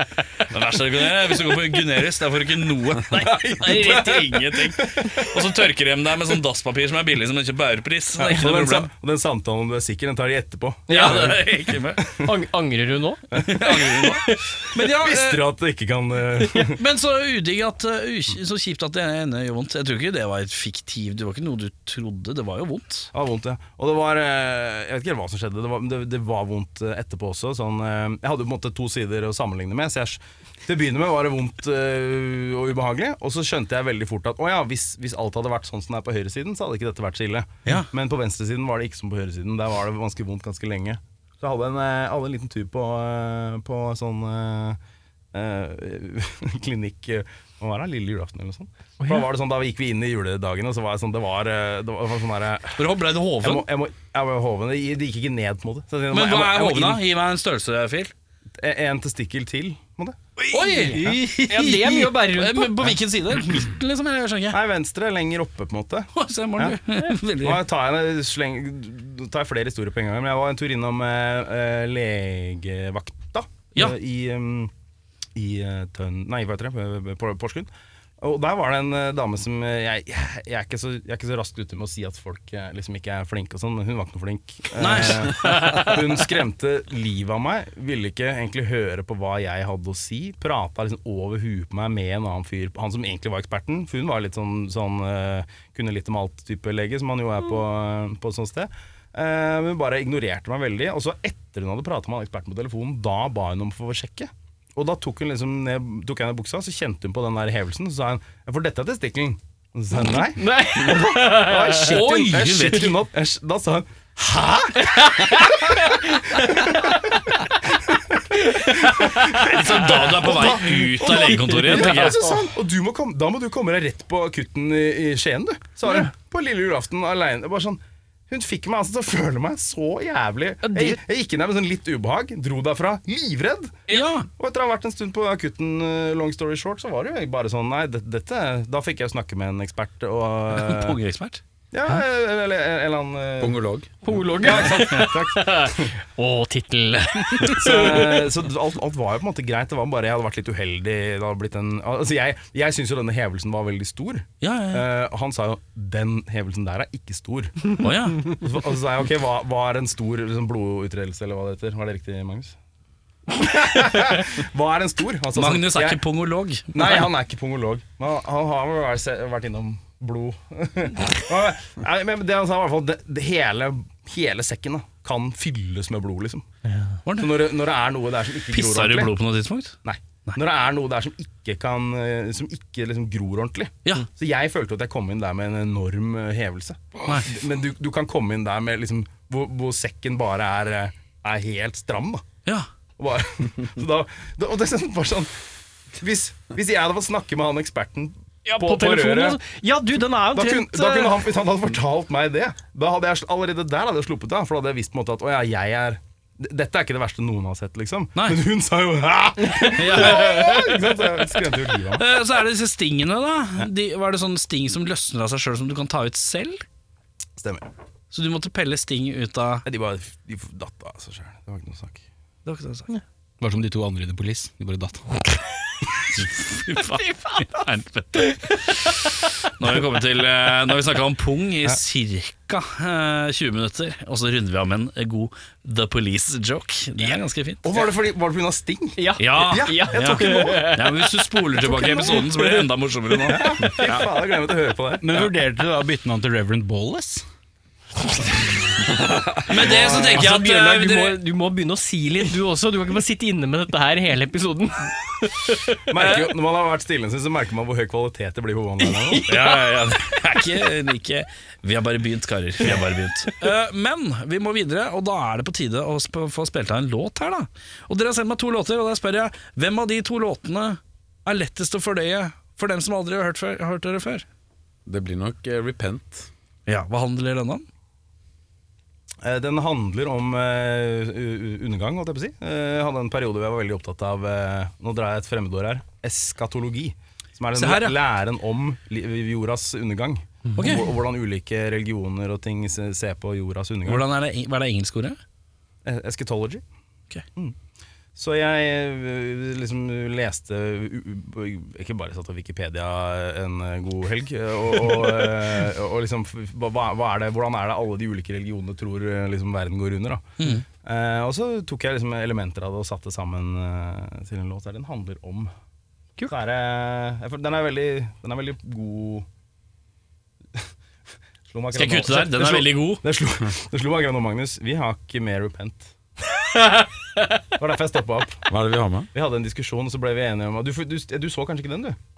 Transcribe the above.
Det verste du kan gjøre, er hvis du går på Gunerius, der får du ikke noe. Nei, rett til ingenting. Og så tørker de deg med sånn dasspapir som er billig som du kjøper på europris. Det er ikke Og noe den, sam- problem. og den samtalen om du er sikker, den tar de etterpå. Ja, det er ikke med. Ang angrer du nå? Men ja, Visste eh, du at det ikke kan eh, men så udigg at eh, ukj- Så kjipt at det ene gjør vondt. Jeg tror ikke det var et fiktiv Det var ikke noe du trodde. Det var jo vondt. Det var vondt, ja. Og det var eh, Jeg vet ikke helt hva som skjedde, det var, det, det var vondt eh, etterpå også. Sånn, eh, jeg hadde på en måte to sider å sammenligne med. Så jeg, skj- til å begynne med var det vondt eh, og ubehagelig, og så skjønte jeg veldig fort at å ja, hvis, hvis alt hadde vært sånn som det er på høyresiden, så hadde ikke dette vært så ille. Ja. Men på venstresiden var det ikke som på høyresiden. Der var det ganske vondt ganske lenge. Så jeg hadde en, eh, hadde en liten tur på, eh, på sånn eh, eh, klinikk eh, Hva var det? Lille julaften eller noe sånt? Da, var det sånn, da gikk vi inn i juledagen, og så var det sånn Det var, eh, det var sånn derre Hvor ble det jeg hoven? må, jeg må, jeg må hoven, det det gikk ikke ned på en måte. Så jeg- jeg må- Men jeg hva må- er jeg må hoven, da? inn- Gi meg en størrelsesfil. En testikkel til, på en måte. Oi! Eh, Ja, det er mye å bære rundt på. Men På hvilken side? Midten, liksom? Jeg skjønner ikke. Nei, venstre lenger oppe, på en måte. Oi, Se, Morten, du. Veldig Nå tar jeg, en- sleng, nå tar jeg flere historier på en gang, men jeg var en tur innom eh, eh, legevakta Ja. eh, i, eh, i eh, Tønn... Nei, hva heter det? På- På Porsgrunn. Og der var det en eh, dame som eh, jeg, jeg, jeg, er ikke så, jeg er ikke så raskt ute med å si at folk eh, liksom ikke er flinke og sånn, men hun var ikke noe flink. Eh, hun skremte livet av meg, ville ikke egentlig høre på hva jeg hadde å si. Prata liksom over huet på meg med en annen fyr, han som egentlig var eksperten. For hun var litt sånn, sånn eh, kunne litt om alt-type lege, som han jo er på, på et sånt sted. Eh, men hun bare ignorerte meg veldig. Og så etter hun hadde prata med han eksperten på telefonen, da ba hun om å få sjekke. Og da tok hun liksom ned, tok jeg ned buksa, så kjente hun på den der hevelsen, så sa hun «Ja, For dette er testikkelen. Og Så sa hun nei. Nei. Og jeg skjøt hun- Oi, jeg hun vet skjøt hun opp. Jeg skj- Da sa hun Liksom da du er på vei ut av legekontoret igjen, tenker Ja, jeg. så sa hun, Og du må komme, da må du komme deg rett på akutten i, i Skien, du. Sa hun. På lille julaften aleine. Bare sånn hun fikk meg altså til å føle meg så jævlig jeg, jeg gikk inn der med sånn litt ubehag, dro derfra livredd. Ja. Og etter å ha vært en stund på akutten, eh, long story short, så var det jo bare sånn Nei, det- dette Da fikk jeg snakke med en ekspert og Pungeekspert. Ja, eller eller en eller annen eh, Pongolog. Polog. Å, tittel. Så, eh, så alt, alt var jo på en måte greit. Det var bare jeg hadde vært litt uheldig. Det hadde blitt en, altså jeg jeg syns jo denne hevelsen var veldig stor. Ja, ja, Eh, og han sa jo 'den hevelsen der er ikke stor'. Å ja. Og så, og så sa jeg ok, hva, hva er en stor liksom, blodutredelse, eller hva det heter? Var det riktig, Magnus? hva er en stor? Han sa sånn, Magnus er jeg- ikke pongolog. Nei, han er ikke pongolog. Men han- han har vel vært- se- vært innom blod. Nei, men det han sa, var i hvert fall det, det hele, hele sekken da, kan fylles med blod, liksom. Så når, det- når det er noe der som ikke gror Pissa du ordentlig blod på noe tidspunkt? Nei. Når det er noe der som ikke, kan, eh, som ikke liksom gror ordentlig. Ja. Så jeg følte at jeg kom inn der med en enorm eh, hevelse. Nei. Men du, du kan komme inn der med liksom, hvor, hvor sekken bare er, eh, er helt stram, da. Ja. Og, bare, så da, da, og det er sånn- bare sånn hvis, hvis jeg hadde fått snakke med han eksperten Ja, på, telefonen. altså. Ja, du, den er da kunne, omtrent da kunne eh, han, Hvis han hadde fortalt meg det Da hadde jeg sl- Allerede der hadde jeg sluppet det For da hadde jeg visst på en måte at Å ja, jeg er d- Dette er ikke det verste noen har sett liksom Nei. Men hun sa jo Hæ? Ikke sant? Så jeg skremte jo livet av meg. Eh, Så er det disse stingene, da. De, var det sånn sting som løsner av seg sjøl, som du kan ta ut selv? Stemmer Så du måtte pelle sting ut av Nei, De bare De f- datt av seg selv Det var ikke noe sak Det var ikke det jeg sa. Det var som de to andre i The Police. De bare datt. Fy faen. Nå har vi kommet til eh, Nå har vi snakka om pung i ca. 20 minutter. Og så runder vi av med en god The Police-joke. Det er ganske fint. Og var det fordi Var det på grunn av sting? ja. Ja, Ja, jeg ja. tok ikke nå Ja, men Hvis du spoler tilbake i episoden, så blir det enda morsommere nå. Fy faen, jeg glemmer til å høre på det Men vurderte du da å bytte navn til Reverend Ballas? Med det så tenker jeg Altså, at Bjørnar, eh, du, må, dere, du må begynne å si litt, du også. Du kan ikke bare sitte inne med dette her hele episoden. Merker jo Når man har vært stille en stund, Så merker man hvor høy kvalitet det blir på one liner ja, ja, ja, det er ikke like Vi har bare begynt, karer. Vi har bare begynt. Eh, men vi må videre, og da er det på tide å sp få spilt av en låt her, da. Og dere har sendt meg to låter, og da spør jeg hvem av de to låtene er lettest å fordøye for dem som aldri har hørt, før, hørt dere før? Det blir nok eh, Repent. Ja, Hva handler den om? Eh, Den handler om eh, u- u- undergang, holdt jeg på å si. Eh, jeg hadde en periode hvor jeg var veldig opptatt av eh, Nå drar jeg et fremmedår her. Eskatologi. Som er Se den her, ja. læren om li jordas undergang. Ok. Og, og hvordan ulike religioner og ting se- ser på jordas undergang. Hvordan er det, hva er det engelske ordet? Eh, Eschatology. Ok. Mm. Så jeg eh, liksom leste u- u- Ikke bare satt på Wikipedia en god helg. eh, Og, og, eh, og liksom f- hva, hva er det, Hvordan er det alle de ulike religionene tror eh, liksom, verden går under? da Mm. eh, Og så tok jeg liksom elementer av det og satte sammen eh, til en låt der den handler om. Kult. Så er det, jeg føler- den, er veldig, den er veldig god Slo meg Skal jeg akkurat kutte nå. der? Den er slo- veldig god. det slo, det slo meg akkurat nå, Magnus. Vi har ikke mer repent. Det var derfor jeg stoppa opp. Hva er det vi har med? Vi hadde en diskusjon, og så ble vi enige om at du, du, du så kanskje ikke den, du?